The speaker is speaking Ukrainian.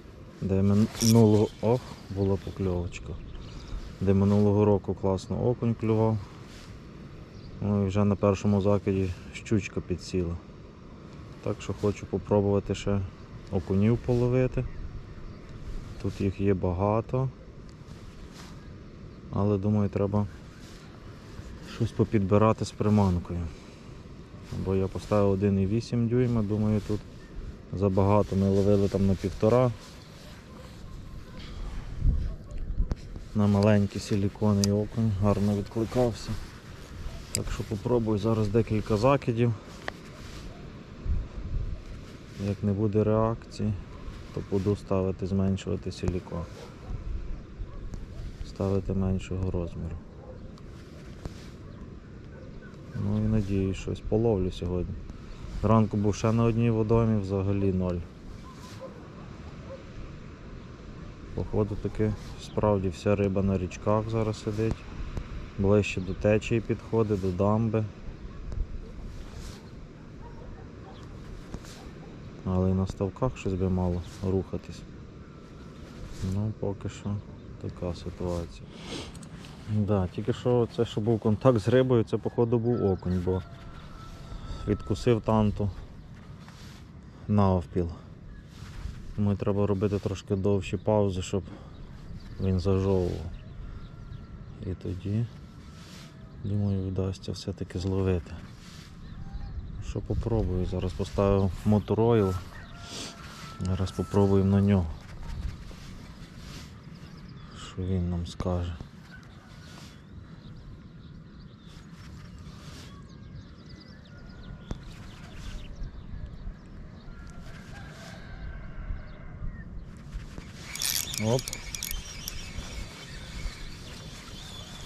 де минулого ох, була покльовочка. Де минулого року класно окунь клював. Ну і вже на першому закиді щучка підсіла. Так що хочу попробувати ще окунів половити. Тут їх є багато. Але думаю, треба щось попідбирати з приманкою. Бо я поставив 1,8 дюйма, думаю, тут забагато. Ми ловили там на півтора. На маленький силіконовий окунь, гарно відкликався. Так що попробую зараз декілька закидів. Як не буде реакції, то буду ставити, зменшувати силікон. Ставити меншого розміру. Ну і надіюсь, щось половлю сьогодні. Зранку був ще на одній водомі, взагалі ноль. Походу таки справді вся риба на річках зараз сидить. Ближче до течії підходить, до дамби. Але і на ставках щось би мало рухатись. Ну, поки що така ситуація. Да, тільки що це, що був контакт з рибою, це походу був окунь, бо відкусив танту навпіл. Тому треба робити трошки довші паузи, щоб він зажовував. І тоді, думаю, вдасться все-таки зловити. Що попробую? Зараз поставив моторойл. Зараз попробуємо на нього. Що він нам скаже. Оп.